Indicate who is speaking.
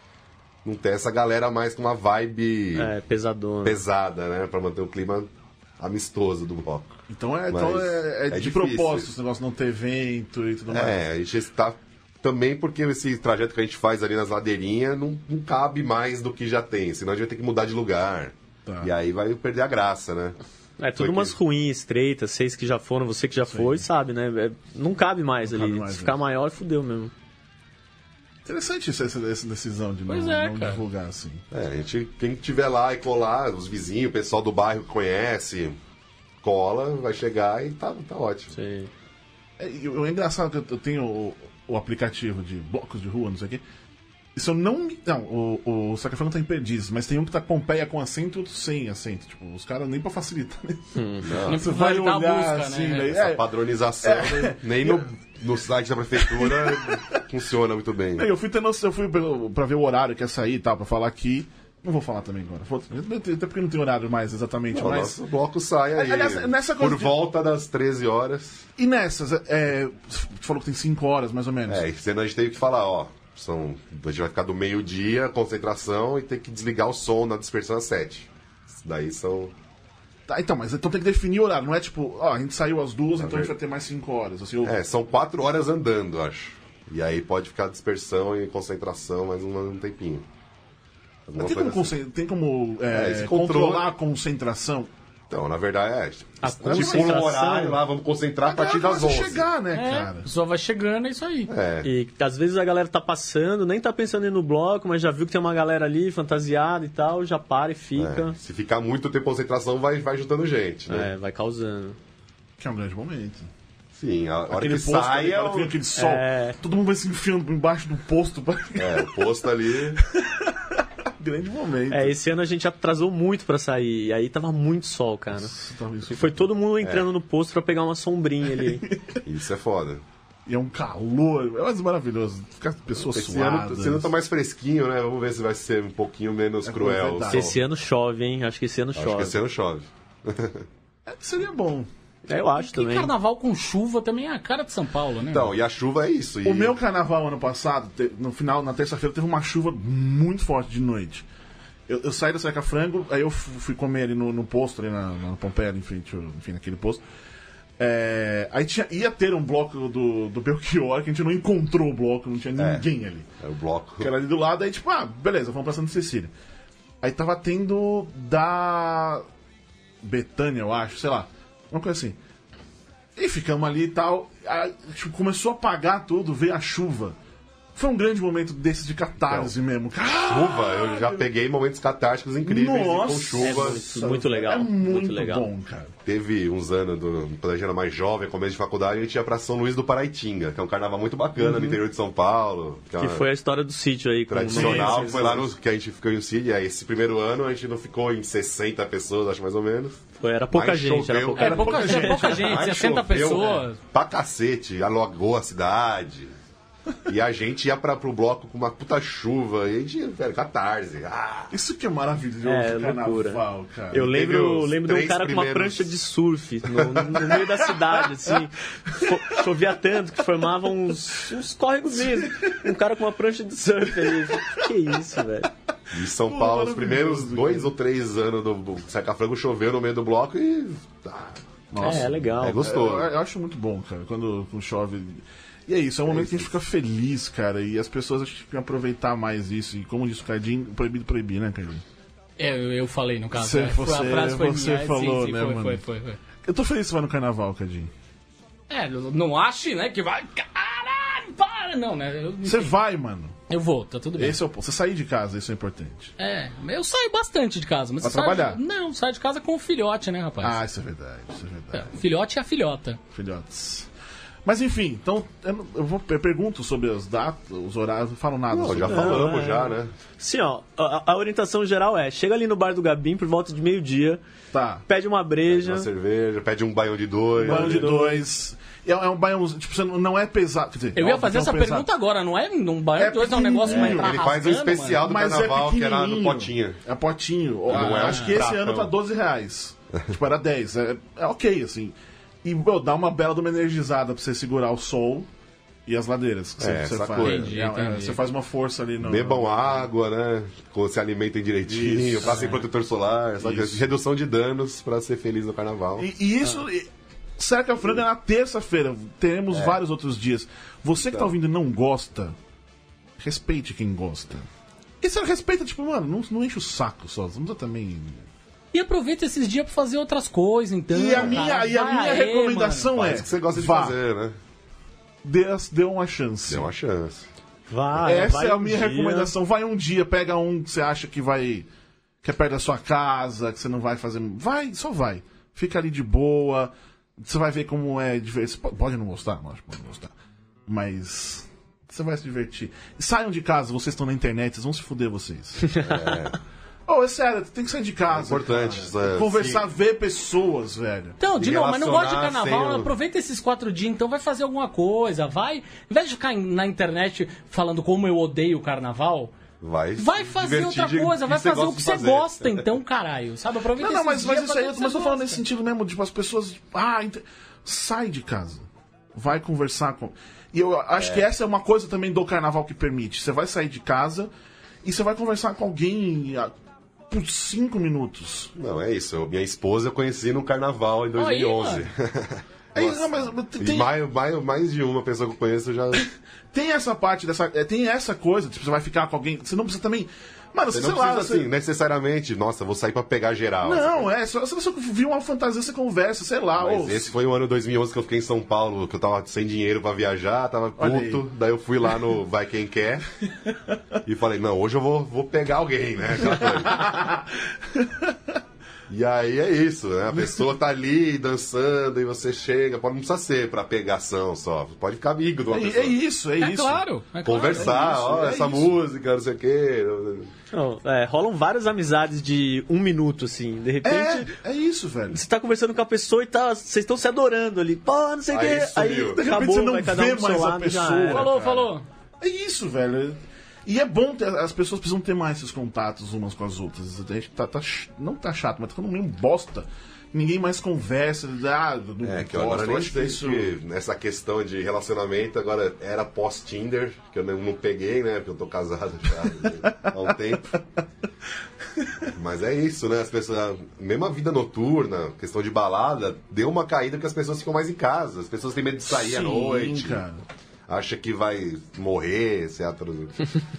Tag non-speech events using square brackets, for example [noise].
Speaker 1: Não ter essa galera mais com uma vibe
Speaker 2: É, pesadona.
Speaker 1: pesada, né? Pra manter o clima amistoso do bloco.
Speaker 3: Então é,
Speaker 1: Mas
Speaker 3: então é, é
Speaker 1: é
Speaker 3: de
Speaker 1: difícil.
Speaker 3: propósito esse negócio não ter evento e tudo mais.
Speaker 1: É, a gente está também porque esse trajeto que a gente faz ali nas ladeirinhas não, não cabe mais do que já tem, senão a gente vai ter que mudar de lugar.
Speaker 3: Tá.
Speaker 1: E aí vai perder a graça, né?
Speaker 2: É
Speaker 1: Foi
Speaker 2: tudo umas
Speaker 1: que-
Speaker 2: ruins, estreitas, vocês que já foram, você que já foi, sabe, né? É, não cabe mais ali.
Speaker 3: cabe mais,
Speaker 2: Se ficar
Speaker 3: né?
Speaker 2: maior, fudeu mesmo.
Speaker 3: Interessante essa, essa- essa decisão de não,
Speaker 4: Pois é,
Speaker 3: não
Speaker 4: cara.
Speaker 3: divulgar, assim.
Speaker 1: É, a gente, quem tiver lá e colar, os vizinhos, o pessoal do bairro que conhece, cola, vai chegar e tá, tá ótimo.
Speaker 2: Sei.
Speaker 3: É, e o- é engraçado que eu- eu tenho o, o aplicativo de blocos de rua, não sei o quê. Isso eu não. me- Não, o, o Sacafano tá em perdiz, mas tem um que tá Pompeia com acento e outro sem acento. Tipo, os caras nem pra facilitar. né?
Speaker 4: Não
Speaker 3: [laughs] Você
Speaker 4: precisa
Speaker 3: vai
Speaker 4: validar
Speaker 3: olhar
Speaker 4: a busca,
Speaker 3: assim,
Speaker 4: né?
Speaker 3: daí-
Speaker 1: Essa
Speaker 3: é,
Speaker 1: padronização, nem no, no site da prefeitura
Speaker 3: [laughs]
Speaker 1: funciona muito bem.
Speaker 3: Não, é, Eu fui ter noção, eu fui pelo- pra ver o horário que ia sair e tal, pra falar aqui. Não vou falar também agora. foda-se. Até porque não tem horário mais exatamente,
Speaker 1: O
Speaker 3: mas.
Speaker 1: Então, nosso bloco sai aí
Speaker 3: Aliás, nessa
Speaker 1: por
Speaker 3: coisa de-
Speaker 1: volta das 13 horas.
Speaker 3: E nessas, é. Você falou que tem 5 horas, mais ou menos.
Speaker 1: É, e senão a gente teve que falar, ó, são, a gente vai ficar do meio-dia, concentração, e tem que desligar o som na dispersão às sete. Isso Daí são.
Speaker 3: Tá, então, mas então tem que definir o horário, não é tipo, ó, a gente saiu às duas, então a gente
Speaker 1: ver-
Speaker 3: vai ter mais 5 horas. Assim, ou-
Speaker 1: É, são quatro horas andando, acho. E aí pode ficar dispersão e concentração mais um, um tempinho. Alguma
Speaker 3: Tem como,
Speaker 1: coisa assim.
Speaker 3: conce- tem como é,
Speaker 1: É, esse controle-
Speaker 3: controlar a concentração?
Speaker 1: Então, na verdade, é.
Speaker 2: A
Speaker 1: Tipo um
Speaker 2: concentração-
Speaker 1: horário lá, vamos concentrar a partir
Speaker 3: Ela
Speaker 1: das
Speaker 3: começa
Speaker 1: 11.
Speaker 3: a chegar,
Speaker 4: É,
Speaker 3: né,
Speaker 4: a
Speaker 3: cara?
Speaker 4: pessoa vai chegando, é isso aí.
Speaker 1: É.
Speaker 2: E às vezes a galera tá passando, nem tá pensando em ir no bloco, mas já viu que tem uma galera ali fantasiada e tal, já para e
Speaker 1: é.
Speaker 2: fica.
Speaker 1: Se ficar muito tempo concentração, vai, vai juntando gente, né?
Speaker 2: É, vai causando.
Speaker 3: Que é um grande momento.
Speaker 1: Sim, a hora
Speaker 3: Aquele
Speaker 1: que
Speaker 3: posto,
Speaker 1: sai
Speaker 3: ali,
Speaker 1: é
Speaker 3: cara, tem
Speaker 1: o,
Speaker 3: aquele sol.
Speaker 2: É.
Speaker 3: [laughs] Todo mundo vai se enfiando embaixo do posto. pra-
Speaker 1: é, o posto ali.
Speaker 3: um Grande momento.
Speaker 2: É, esse ano a gente atrasou muito pra sair. E aí tava muito sol, cara.
Speaker 3: Talvez-
Speaker 2: E foi todo mundo
Speaker 1: É.
Speaker 2: entrando no posto pra pegar uma sombrinha
Speaker 1: [laughs]
Speaker 2: ali.
Speaker 1: Isso é foda.
Speaker 3: E é um calor, é mais maravilhoso. Ficar as pessoas
Speaker 1: Esse ano,
Speaker 3: suadas.
Speaker 1: esse ano tá mais fresquinho, né? Vamos ver se vai ser um pouquinho menos
Speaker 3: É
Speaker 1: cruel. o
Speaker 3: verdade.
Speaker 1: sol.
Speaker 2: esse ano chove, hein? Acho que esse ano
Speaker 1: Tá Acho que
Speaker 2: chove.
Speaker 1: esse ano chove.
Speaker 3: É, seria bom.
Speaker 2: É, eu acho
Speaker 4: E
Speaker 2: também.
Speaker 4: carnaval com chuva também é a cara de São Paulo, né?
Speaker 1: Então, e a chuva é isso. e-
Speaker 3: O meu carnaval ano passado, te- no final, na terça-feira, teve uma chuva muito forte de noite. Eu, eu saí da Seca Frango, aí eu fu- fui comer ali no, no posto, ali na, na Pompeia, ali em frente, ao- enfim, naquele posto. É, aí tinha, ia ter um bloco do, do Belchior, que a gente não encontrou o bloco, não tinha ninguém ali.
Speaker 1: É o bloco.
Speaker 3: Que era ali do lado, aí tipo, ah, beleza, vamos pra Santa Cecília. Aí tava tendo da. Betânia, eu acho, sei lá. Uma coisa assim. E ficamos ali e tal. Aí, tipo, começou a apagar tudo, veio a chuva. Foi um grande momento desses de catarse mesmo. Cara,
Speaker 1: Chuva, eu já peguei momentos catárticos incríveis e com
Speaker 3: Nossa.
Speaker 1: chuva.
Speaker 2: muito- muito legal,
Speaker 3: É muito,
Speaker 2: muito legal.
Speaker 3: bom, cara.
Speaker 1: Teve uns anos, do, quando a gente era mais jovem, começo de faculdade, a gente ia pra São Luís do Paraitinga, que é um carnaval muito bacana
Speaker 3: Uhum.
Speaker 1: no interior de São Paulo. é
Speaker 2: Que
Speaker 1: uma-
Speaker 2: foi um a história do sítio aí. Com
Speaker 1: tradicional,
Speaker 3: Sim, sim,
Speaker 1: foi
Speaker 3: sim.
Speaker 1: lá no, que a gente ficou em Cid. Aí esse primeiro ano a gente não ficou em 60 pessoas, acho mais ou menos.
Speaker 2: Foi- era pouca
Speaker 1: Mas
Speaker 2: gente, era
Speaker 1: choveu,
Speaker 2: pouca
Speaker 4: É,
Speaker 1: cara,
Speaker 4: pouca,
Speaker 3: pouca
Speaker 4: gente,
Speaker 3: gente.
Speaker 4: pouca gente,
Speaker 1: Mas
Speaker 4: 60
Speaker 1: choveu,
Speaker 4: pessoas.
Speaker 1: é, Pra cacete, alagou a cidade. E a gente ia pra, pro bloco com uma puta chuva. E a gente, velho, catarse. Ah,
Speaker 3: Isso que é maravilhoso,
Speaker 2: É,
Speaker 3: carnaval,
Speaker 2: loucura.
Speaker 3: cara.
Speaker 2: Eu
Speaker 1: Teve
Speaker 2: lembro,
Speaker 1: os
Speaker 2: lembro de um
Speaker 1: três
Speaker 2: cara com uma
Speaker 1: primeiros-
Speaker 2: prancha de surf no, no meio da cidade, assim. Fo- Chovia tanto que formava uns, uns córregozinhos. Um cara com uma prancha de surf ali. Que isso, velho.
Speaker 1: E São
Speaker 3: Pô,
Speaker 1: Paulo, os
Speaker 3: maravilhoso,
Speaker 1: primeiros dois ou três anos do, do Seca Frango choveu no meio do bloco e. ah,
Speaker 2: É, é legal.
Speaker 1: é gostoso.
Speaker 3: Eu, eu acho muito bom, cara, quando, quando chove. E é isso, é um momento que a gente fica feliz, cara, e as pessoas acho que têm que aproveitar mais isso. E como disse o Cardinho, proibido proibir, né, Cardinho?
Speaker 4: É, eu, eu falei, no caso.
Speaker 3: Você-
Speaker 4: é, foi-
Speaker 3: você-
Speaker 4: a frase foi
Speaker 3: você
Speaker 4: minha. é,
Speaker 3: falou,
Speaker 4: sim, sim,
Speaker 3: né,
Speaker 4: foi,
Speaker 3: mano?
Speaker 4: foi, foi, foi.
Speaker 3: Eu tô feliz que você vai no carnaval, Cardinho.
Speaker 4: É, não ache, né, que vai... Caralho, para! Não, né, eu,
Speaker 3: Você vai, mano.
Speaker 4: eu vou, tá tudo bem.
Speaker 3: Esse é o ponto. Você sair de casa, isso é importante.
Speaker 4: É, eu saio bastante de casa. Mas
Speaker 3: Pra
Speaker 4: você sai de-
Speaker 3: trabalhar?
Speaker 4: Não, saio de casa com o filhote, né, rapaz?
Speaker 3: Ah, isso é verdade, isso é
Speaker 4: É,
Speaker 3: verdade.
Speaker 4: o filhote e a filhota.
Speaker 3: Filhotes. Mas enfim, então eu, não- eu vou, eu pergunto sobre as datas, os horários, não falo nada.
Speaker 1: Não,
Speaker 3: sobre
Speaker 1: já
Speaker 3: isso.
Speaker 1: falamos,
Speaker 2: é.
Speaker 1: já, né?
Speaker 2: Sim, ó. A, a orientação geral é: chega ali no bar do Gabim por volta de meio-dia,
Speaker 3: Tá.
Speaker 2: pede uma breja.
Speaker 1: Uma cerveja, pede um baião de dois.
Speaker 3: Baião de dois. É, é um baião, tipo, você não- não é pesado. Quer dizer,
Speaker 4: Eu
Speaker 3: é
Speaker 4: ia
Speaker 3: óbvio
Speaker 4: fazer
Speaker 3: que é
Speaker 4: essa
Speaker 3: um pesado.
Speaker 4: pergunta agora, não é? Não vai é,
Speaker 3: É
Speaker 4: é um negócio mais
Speaker 3: pequenininho.
Speaker 4: pra
Speaker 1: Ele faz um
Speaker 4: rasgando,
Speaker 1: especial do
Speaker 3: Mas
Speaker 1: carnaval,
Speaker 3: é
Speaker 1: que era no
Speaker 3: pequenininho.
Speaker 1: potinha.
Speaker 3: É potinho.
Speaker 1: E não é
Speaker 3: acho
Speaker 1: um
Speaker 3: que esse
Speaker 1: pratão.
Speaker 3: ano tá 12
Speaker 1: [laughs]
Speaker 3: reais. tipo, era 10. É, é ok, assim. E meu, dá uma bela de uma energizada pra você segurar o sol e as ladeiras. Que
Speaker 1: É,
Speaker 3: você,
Speaker 1: essa
Speaker 3: você faz.
Speaker 1: coisa.
Speaker 4: Entendi,
Speaker 3: É, é,
Speaker 4: entendi.
Speaker 3: Você faz uma força ali no.
Speaker 1: Bebam água, né? Co- Se alimentem direitinho,
Speaker 3: Isso,
Speaker 1: passem protetor solar, sabe?
Speaker 3: Isso. Então
Speaker 1: redução de danos pra ser feliz no carnaval.
Speaker 3: E, e isso. e- Cerca Franca é na terça-feira. Teremos
Speaker 1: É.
Speaker 3: vários outros dias. Você que
Speaker 1: Então.
Speaker 3: tá ouvindo e não gosta, respeite quem gosta. E você respeita, tipo, mano, não, não enche o saco só. Não precisa também.
Speaker 4: E aproveita esses dias pra fazer outras coisas, então.
Speaker 3: E a minha,
Speaker 4: cara,
Speaker 3: e a
Speaker 4: vai
Speaker 3: minha
Speaker 4: aí,
Speaker 3: recomendação é.
Speaker 1: Faz o que você gosta de
Speaker 3: vá.
Speaker 1: fazer, né?
Speaker 3: dê, dê uma chance.
Speaker 1: Dê É uma chance.
Speaker 2: Vai,
Speaker 3: Essa
Speaker 2: vai
Speaker 3: é a
Speaker 2: um
Speaker 3: minha
Speaker 2: dia.
Speaker 3: recomendação. Vai um dia, pega um que você acha que vai. que é perto da sua casa, que você não vai fazer. Vai, só vai. Fica ali de boa. Você vai ver como é diverso. Pode não gostar, lógico, pode não gostar. Mas. Você vai se divertir. Saiam de casa, vocês estão na internet, vocês vão se fuder
Speaker 1: [laughs]
Speaker 3: vocês. Ô, é sério, tem que sair de casa.
Speaker 1: É importante,
Speaker 3: cara.
Speaker 1: sabe?
Speaker 3: Conversar, ver pessoas, velho.
Speaker 4: Então, de
Speaker 1: E
Speaker 4: novo, mas não gosta de
Speaker 1: relacionar
Speaker 4: carnaval,
Speaker 1: sem o-
Speaker 4: aproveita esses quatro dias, então vai fazer alguma coisa, vai. Em vez de ficar em- na internet falando como eu odeio o carnaval,
Speaker 1: Vai,
Speaker 4: vai fazer outra coisa, vai fazer o que você gosta, então, caralho. Sabe, aproveita
Speaker 3: Não, não,
Speaker 4: esses
Speaker 3: mas,
Speaker 4: dias
Speaker 3: mas isso
Speaker 4: pra
Speaker 3: aí,
Speaker 4: fazer o que
Speaker 3: mas
Speaker 4: você
Speaker 3: eu tô falando nesse
Speaker 4: gosta.
Speaker 3: sentido mesmo, tipo, as pessoas. tipo, Ah, ent- sai de casa. Vai conversar com. E eu acho que essa é uma coisa também do carnaval que permite. Você vai sair de casa e você vai conversar com alguém ah, por cinco minutos.
Speaker 1: Não, é isso. Eu- Minha esposa eu conheci no carnaval em
Speaker 4: Aí,
Speaker 1: 2011. [laughs]
Speaker 3: É isso, não, mas tem-
Speaker 1: E mais, mais, mais de uma pessoa que eu
Speaker 4: [laughs]
Speaker 1: conheço já.
Speaker 3: Tem essa parte dessa. é, Tem essa coisa, tipo, você vai ficar com alguém. Você não precisa também. Mano,
Speaker 1: Você
Speaker 3: sei
Speaker 1: não
Speaker 3: lá.
Speaker 1: precisa
Speaker 3: você-
Speaker 1: assim, necessariamente, nossa, vou sair pra pegar geral. assim,
Speaker 3: Não, é. Só, se você vir uma fantasia, você conversa, sei lá.
Speaker 1: Mas
Speaker 3: ou-
Speaker 1: esse foi o ano 2011 que eu fiquei em São Paulo, que eu tava sem dinheiro pra viajar, tava
Speaker 3: Olha
Speaker 1: puto. Daí eu fui lá
Speaker 3: [laughs]
Speaker 1: no Vai Quem Quer
Speaker 3: [laughs]
Speaker 1: e falei, não, hoje eu vou, vou pegar alguém, né? aquela coisa. E aí é isso, né? A pessoa tá ali dançando e você chega. Pode não precisa ser pra pegação só. Pode ficar amigo de uma
Speaker 3: É,
Speaker 1: pessoa.
Speaker 3: é isso, é,
Speaker 4: É
Speaker 3: isso.
Speaker 4: claro. é claro.
Speaker 1: Conversar,
Speaker 3: é isso,
Speaker 1: ó,
Speaker 3: é
Speaker 1: essa
Speaker 3: isso.
Speaker 1: música, não sei o quê.
Speaker 2: Não, é, rolam várias amizades de um minuto, assim. De repente,
Speaker 3: É, é isso, velho.
Speaker 2: você tá conversando com a pessoa e tá, vocês estão se adorando ali. Pô, não sei o
Speaker 1: Aí
Speaker 2: quê. Aí
Speaker 1: sumiu. De
Speaker 3: repente
Speaker 2: acabou,
Speaker 3: você não
Speaker 2: vai cada
Speaker 3: vê
Speaker 2: um pro seu
Speaker 3: mais a
Speaker 2: lado, já
Speaker 3: pessoa.
Speaker 2: era.
Speaker 4: Falou,
Speaker 3: cara.
Speaker 4: falou.
Speaker 3: É isso, velho. E é bom, ter, as pessoas precisam ter mais esses contatos umas com as outras. A gente tá, tá ch- não tá chato, mas tá ficando meio bosta. Ninguém mais conversa. Ah, do, do-
Speaker 1: É, que
Speaker 3: bosta,
Speaker 1: agora
Speaker 3: eu
Speaker 1: nem
Speaker 3: acho
Speaker 1: sei
Speaker 3: isso-
Speaker 1: que essa questão de relacionamento agora era pós-Tinder, que eu não, não peguei, né? Porque eu tô casado já há um tempo. Mas é isso, né? As pessoas. Mesmo a vida noturna, questão de balada, deu uma caída porque as pessoas ficam mais em casa. As pessoas têm medo de sair à
Speaker 3: Sim,
Speaker 1: noite.
Speaker 3: cara.
Speaker 1: Acha que vai morrer, se atro-